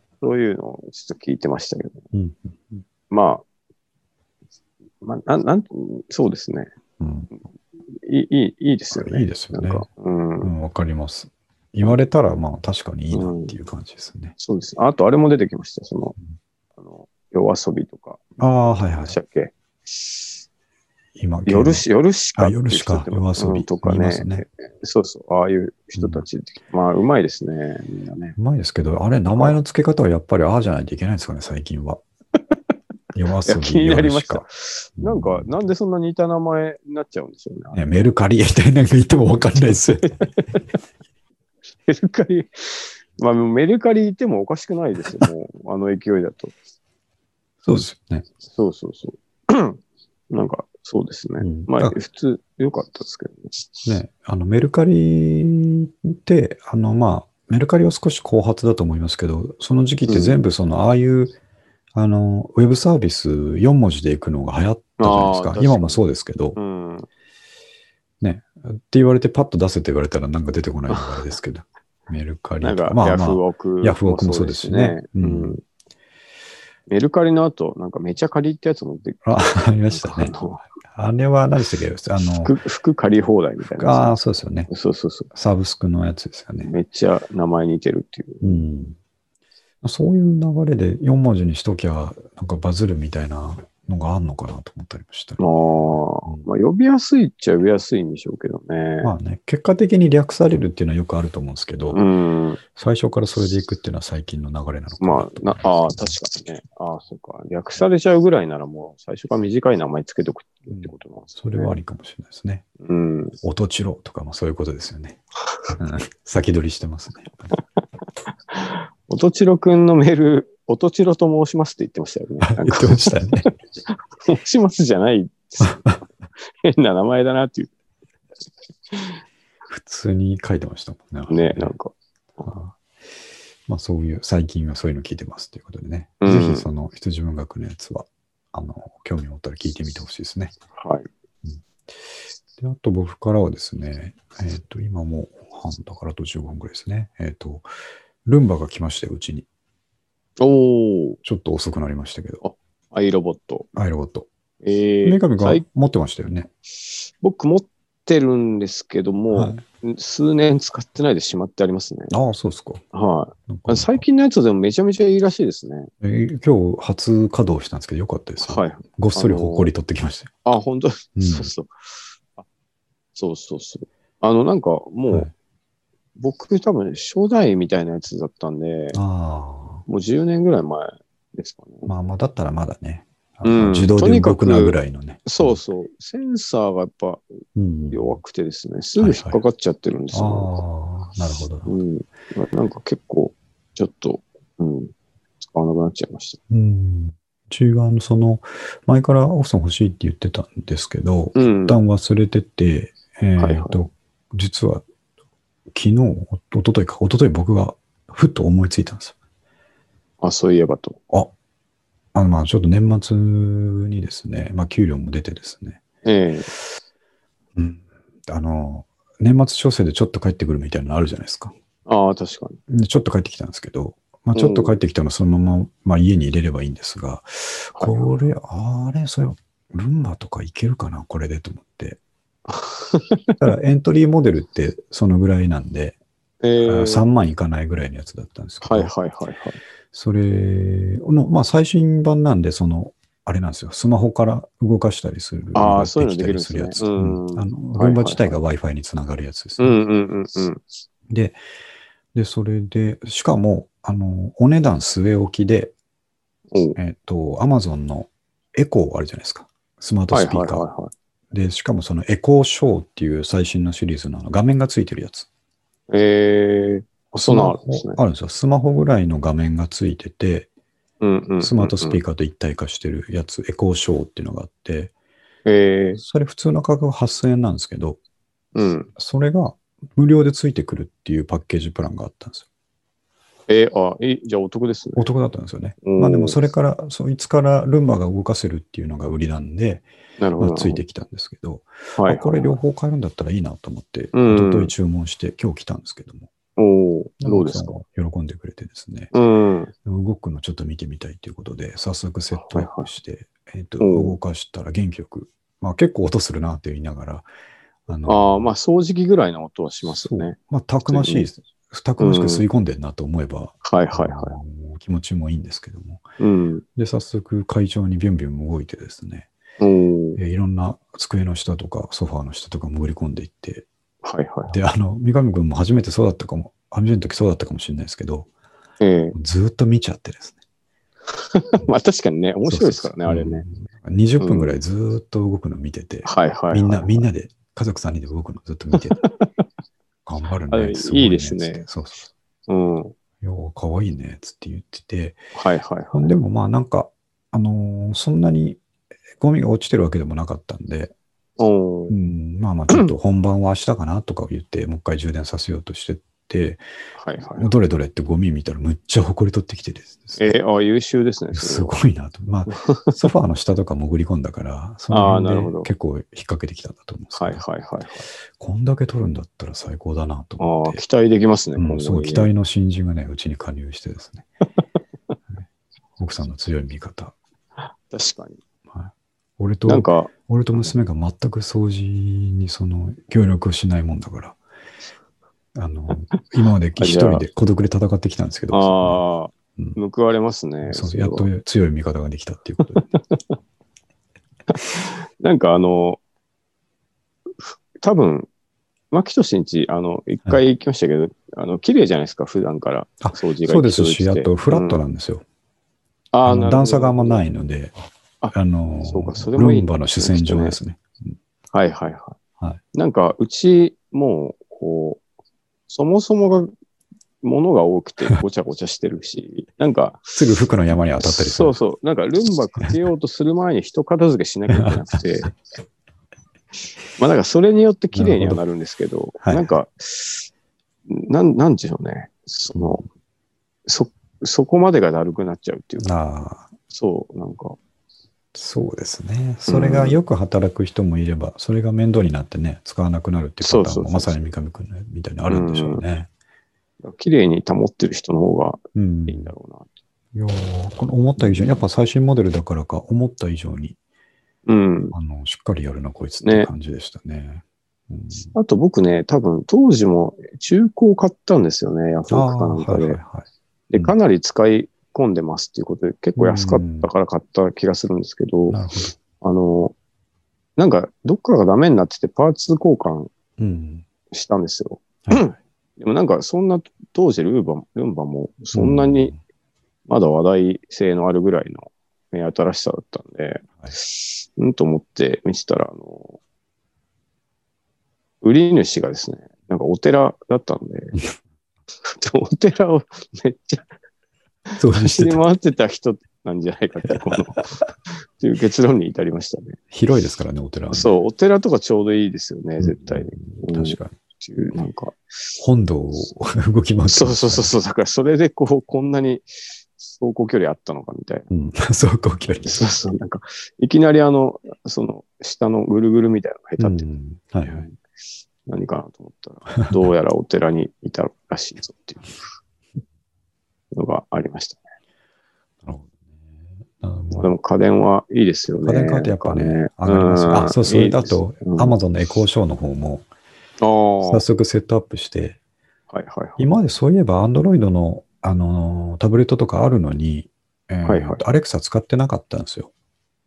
そういうのをちょっと聞いてましたけど、うんまあ、まあ、なん、なん、そうですね。うんいい、いい、いいですよね。いいですよねなんか、うんう。ん、わかります。言われたら、まあ確かにいいなっていう感じですね。そうです。あと、あれも出てきました。その、あの夜遊びとか、ああ、はいはないんでしたっけ今、夜し、夜しかあ、っていう夜し人かって夜遊うんびととかかねますね。そうそう、ああいう人たち、まあ、うまいですね、みんなね。うまいですけど、あれ、名前の付け方はやっぱりああじゃないといけないんですかね、最近は。夜いや、遊気び、になり夜まししたか。。なんか、なんでそんな似た名前になっちゃうんでしょうね、ね。メルカリみたいなの言ってもわかんないですよね。 メルカリ、まあ、もうメルカリいてもおかしくない ですよ、もう、あの勢いだと。そうですよね。そうそう そう。なんか、そうですね。うんまあ、あ普通、良かったですけどね。ね、あのメルカリって、あのまあ、メルカリは少し後発だと思いますけど、その時期って全部その、ああいう、あの、ウェブサービス4文字で行くのが流行ったじゃないですあか。ー確かに今もそうですけどう、ん。ね、って言われてパッと出せって言われたらなんか出てこないのがあれですけ ど、メルカリなんとかか、、まあヤまフあ、オク。ヤフオクもそうですしねううんん。メルカリの後、なんかめちゃ借りってやつも出てあありましたね。なんかあのあれは何でしたっけあの、服、服借り放題みたいあな。あ、そうですよね。そうそうそサブスクのやつですよう。ね。めっちゃ名前似てるっていう。うん。そういう流れで4文字にしときゃ、なんかバズるみたいなのがあんのかなと思ったりもしたり。ああ、まあ呼びやすいっちゃ呼びやすいんでしょうけどね。まあね、結果的に略されるっていうのはよくあると思うんですけど、うん。最初からそれでいくっていうのは最近の流れなのかなまあ、なああ、確かにね。ああ、そうか。略されちゃうぐらいならもう最初から短い名前つけとくってことなんですね。それはありかもしれないですね。うん。音チロとかもそういうことですよ ね。うん先取りしてますね。おとちろくんのメール、おとちろと申しますって言ってましたよね。言なんかってました ね。申しますじゃないです。 変な名前だなっていう。普通に書いてましたもんね。ね、なんか。あまあそういう、最近はそういうの聞いてますということでね。うんぜひその羊文学のやつは、あの、興味を持ったら聞いてみてほしいですね。はい。で、あと僕からはですね、えっ、と、今もう半だからあと15分ぐらいですね。えっ、と、ルンバが来ましたよ、うちに。おー、ちょっと遅くなりましたけど、アイロボット。アイロボット。えー、女神が最持ってましたよね。僕持ってるんですけども、はい、数年使ってないでしまってありますね。ああ、そうですか。はなんい。か最近のやつでもめちゃめちゃいいらしいですね。えー今日初稼働したんですけど、よかったですよ。はい。ごっそりほこり取ってきましたよ。あ、本当、うんそうそう。あそうそうそう。あの、なんかもう、はい僕多分初代みたいなやつだったんで、あもう10年ぐらい前ですかね。あ、まあまあ、だったらまだね、あうのん自動とでにか動くくなぐらいのね。そうそう。センサーがやっぱうん、弱くてですね、すぐ引っかかっちゃってるんですよ、ああ、なるほど。うん。なんか結構、ちょっと、うん、使わなくなっちゃいました。うん。中盤、その、前からオフさん欲しいって言ってたんですけど、うん一。旦忘れてて、えっ、はいと、実は、昨日、おおとといか、おととい僕がふっと思いついたんですよ。あ、そういえばと。ああの、まあ、ちょっと年末にですね、まあ、給料も出てですね、ええうん、あの、年末調整でちょっと帰ってくるみたいなのあるじゃないですか。ああ、確かに。で、ちょっと帰ってきたんですけど、まあ、ちょっと帰ってきたのそのまま、まあ、家に入れればいいんですが、これ、あれ、それ、ルンバとかいけるかな、これでと思 って。だからエントリーモデルってそのぐらいなんで、ええ3万いかないぐらいのやつだったんですけど、はいはいはいはい。それの、まあ、最新版なんで、その、あれなんですよ、スマホから動かしたりする、あーきたりるやつそういうのできるんですねうんあのルンバ自体が Wi-Fi につながるやつですうね。んうんうんうん。で、で、それで、しかも、あの、お値段据え置きで、おうえっ、と、アマゾンのエコーあるじゃないですか。スマートはいスはいピーはいカー。はで、しかもそのエコーショーっていう最新のシリーズのあの画面がついてるやつ。い。ええそうなんですねあるんですよ。スマホぐらいの画面がついてて、うんうんうんうん。スマートスピーカーと一体化してるやつ、エコーショーっていうのがあって、ええそれ普通の価格は8000円なんですけど、うん。それが無料でついてくるっていうパッケージプランがあったんですよ。ええあ、いいじゃあお得ですね。お得だったんですよね。うんまあでもそれから、そいつからルンバが動かせるっていうのが売りなんで、なるほまど。あ、ついてきたんですけど、はあい。これ両方買えるんだったらいいなと思って、うん一昨日注文して今日来たんですけども、おおどうですか奥さんが喜んでくれてですね、うん。動くのちょっと見てみたいということで、早速セットアップして、えっとおう動かしたら元気よく、まあ、結構音するなって言いながら、あああ、まあ掃除機ぐらいの音はしますよね。まあ、たくましいです、たくましく吸い込んでるなと思えば、はいはいはあの気持ちもいいんですけども、い。うん。で早速会場にビュンビュン動いてですね、おおえいろんな机の下とかソファーの下とか潜り込んでいって、はいはい。で、あの、三上君も初めてそうだったかも、初めての時そうだったかもしれないですけど、ええずーっと見ちゃってですね。まあ確かにね、面白いですからね、あそうれそうそうね。。うん20分ぐらいずーっと動くの見てて、はいはいはい。みんな、みんなで、家族3人で動くのずっと見てて、 頑張るあね、れごいいですねつってそうそうん。はう。よう、かわいいね、つって言ってて、いはいはい。でもまあなんか、あのーそんなにゴミが落ちてるわけでもなかったんで、おーうん、まあまあちょっと本番は明日かなとか言って、もう一回充電させようとしてて、はいはい。どれどれってゴミ見たらむっちゃ埃取ってきてです、ええあ優秀ですね。すそれはごいなと。ま あ、ソファーの下とか潜り込んだから、そのあーなる辺ほでど結構引っ掛けてきたんだと思うんですけはいどはいはい。こんだけ取るんだったら最高だなと思あっあ、て、期待できますね。うん、すごい期待ね。の新人がね、うちに加入してです ね。奥さんの強い味方。確かに。はい、俺なんと、か、俺と娘が全く掃除にその協力をしないもんだから、あの、今まで一じゃあ人で孤独で戦ってきたんですけど、ああ、うん報われますね。そうそそうれやはっと強い味方ができたっていうことで。なんかあの、多分、牧としんち、あの、一回行きましたけど、あの、綺麗じゃないですか、普段から。あ掃除がそうですし、一緒あにてとフラットうんなんですよ。ああーのなるほど段差があんまないので、ああのそうかそれもいいルンバの主戦場ですね。はいはいはい。はなんか、うち、もう、こう、そもそもが、物が多 くてごちゃごちゃしてるし、なんか、すぐ服の山に当たったりすそるう。そう、なんかルンバかけようとする前に人片付けしなきゃいけな くて、まあなんかそれによって綺麗にはなるんですけど、なるほどはいなんか、なん、なんでしょうね、その、そ、そこまでがだるくなっちゃうっていうか、ああ、そう、なんか、そうですね。それがよく働く人もいれば、それが面倒になってね、使わなくなるっていうパターンもそうそうそうまさに三上君のみたいにあるんでしょうね。綺麗に保ってる人の方がうん。いいんだろいやーこの思った以上に、やっぱ最新モデルだからか、思った以上に、うな。うん。あの、しっかりやるな、こいつって感じでしたね。うんあと僕ね、多分当時も中古を買ったんですよね、ヤフあオクかなあんー、かはいで。はいはい。で、うんかなり使い込んでますっていうことで、結構安かったから買った気がするんですけど、なるほど。あの、なんか、どっかがダメになってて、パーツ交換うん。したんですよ。はいでもなんか、そんな、当時ルーバ、ルンバも、そんなに、まだ話題性のあるぐらいの目新しさだったんで、はいうんと思って見てたら、あの、売り主がですね、なんかお寺だっ たんで、お寺をめっちゃうん、そうし走てりた回ってた人なんじゃないかって、この、っていう結論に至りましたね。広いですからね、お寺はね、そう、お寺とかちょうどいいですよね、絶対に。うん確かに。に。なんか、本堂を動き回ってそうそうそうそう、だからそれでこう、こんなに走行距離あったのかみたいな。う。うん、走行距離です。そうそう、なんか、いきなりあの、その、下のぐるぐるみたいなのが下手ってて、うんはいはい。何かなと思ったら、どうやらお寺にいたらしいぞっていうのがありましたね。なるほどね。あでも家電はいいですよね。家電買うとやっぱね、上なんかがりますよんあ、そうそう。いいであすとう、んアマゾンのエコーショーの方も、ああ、は早速セットアップして、いはいはい。今までそういえば、アンドロイドの、あのータブレットとかあるのに、えーはいはいアレクサ使ってなかったんですよ。